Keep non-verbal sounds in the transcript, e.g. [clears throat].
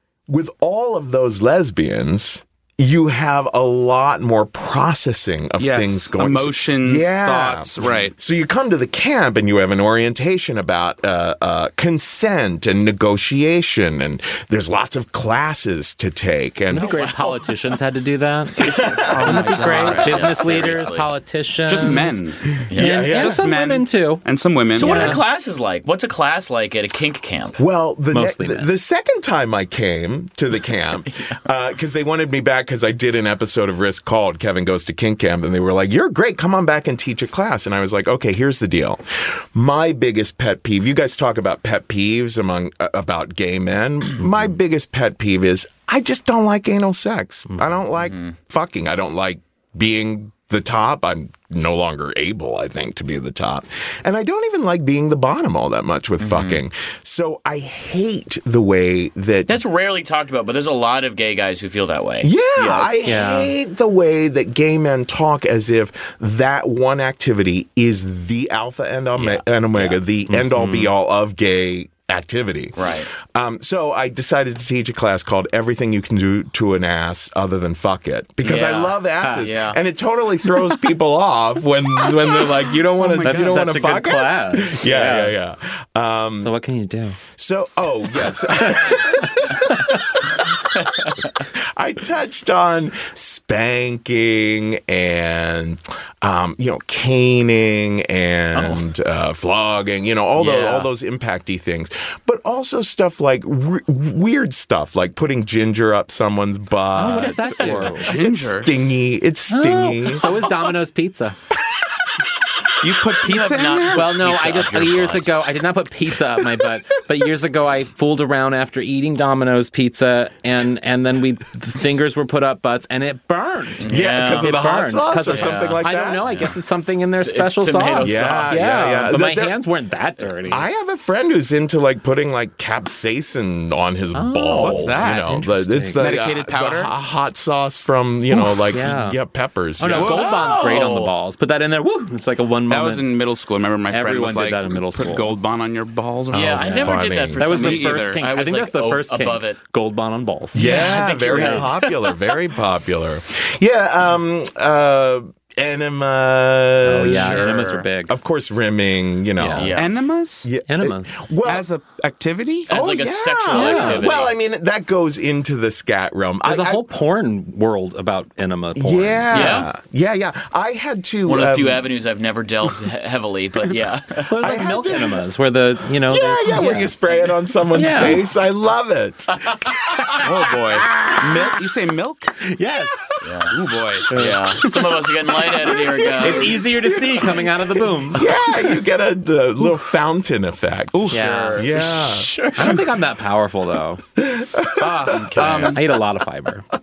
with all of those lesbians, you have a lot more processing of Yes, things going emotions, Yeah. thoughts, right. So you come to the camp and you have an orientation about uh, uh, consent and negotiation, and there's lots of classes to take. And It'd be great if politicians had to do that. [laughs] Oh Wouldn't it be great? Business Yeah, leaders, seriously. politicians. Just men. Yeah, yeah, yeah. some men women too. And some Uh, women. So what yeah. are the classes like? What's a class like at a kink camp? Well, the, ne- Mostly the, men. the second time I came [laughs] to the camp, because they wanted me back because I did an episode of Risk called Kevin Goes to Kink Camp, and they were like, You're great. Come on back and teach a class. And I was like, Okay, here's the deal. My biggest pet peeve, you guys talk about pet peeves among uh, about gay men. [clears throat] My biggest pet peeve is I just don't like anal sex. I don't like Mm-hmm. fucking. I don't like being the top. I'm no longer able, I think, to be the top. And I don't even like being the bottom all that much with Mm-hmm. fucking. So I hate the way that. That's rarely talked about, but there's a lot of gay guys who feel that way. yeah, I yeah. hate the way that gay men talk as if that one activity is the alpha and, ome- and omega, the end all be all of gay activity. Mm-hmm. Right. Um, so I decided to teach a class called Everything You Can Do to an Ass Other Than Fuck It because I Yeah. love [laughs] asses Yeah. and it [laughs] totally throws people off when when they're like you don't want to That's you don't want Oh such to a fuck good it? class. Yeah, yeah, yeah. Um, So what can you do? so, oh yes. [laughs] I touched on spanking and um, you know caning and Oh. uh, flogging, you know all those Yeah. all those impacty things, but also stuff like w- weird stuff like putting ginger up someone's butt. Oh, what does that do? Oh. or- Ginger? It's stingy. It's stingy. Mm-hmm. So is Domino's [laughs] Pizza. you put pizza in Not- there? Well, no, Pizza I just up your years butt. ago I did not put pizza up my butt, but years ago I fooled around after eating Domino's pizza, and and then we fingers were put up butts, and it burned. yeah, Yeah. because It of the hot burned, sauce 'cause or of- something like I that. don't know. I guess it's something in their special tomato sauce. sauce. Yeah, yeah, yeah. But my Th- th- hands weren't that dirty. I have a friend who's into like putting like capsaicin on Oh, his balls. that? You know, the, it's the Medicated uh, powder? the ho- hot sauce from you know, like yeah, Yeah. peppers. Oh no, [laughs] yeah. Gold Bond's great on the balls. Put that in there. Whoop! It's like a one that moment. was in middle school. I remember my friend Everyone was did like that in middle put school. gold bond on your balls. or Yeah, I whatever. never funny. did that for that was some the reason. first either. kink. I I, was think like, that's the oh, first kink. above it. Gold bond on balls. [laughs] Yeah, very popular, very popular. Yeah, um, uh, enema. Oh, yeah, Sure. enemas are big. Of course, rimming, you know. Yeah. Yeah. Enemas? Yeah, Enemas. it- Well, oh, As a activity? As like a sexual activity. Well, I mean, that goes into the scat realm. There's a a whole porn world about enema porn. Yeah, yeah, yeah, I had to One of the few um, avenues I've never delved he- heavily, but yeah. There's like had milk to- enemas where the, you know. Yeah, they're- yeah, where you spray it on someone's Yeah. face. I [laughs] love it. Oh boy. milk? You say milk? Yes. Oh boy. yeah. Some of us are getting lightheaded here, guys. It's easier to see coming out of the [laughs] boom. Yeah, you get a the little fountain effect. Yeah. Yeah. I don't think I'm that powerful, though. Um, I eat a lot of fiber.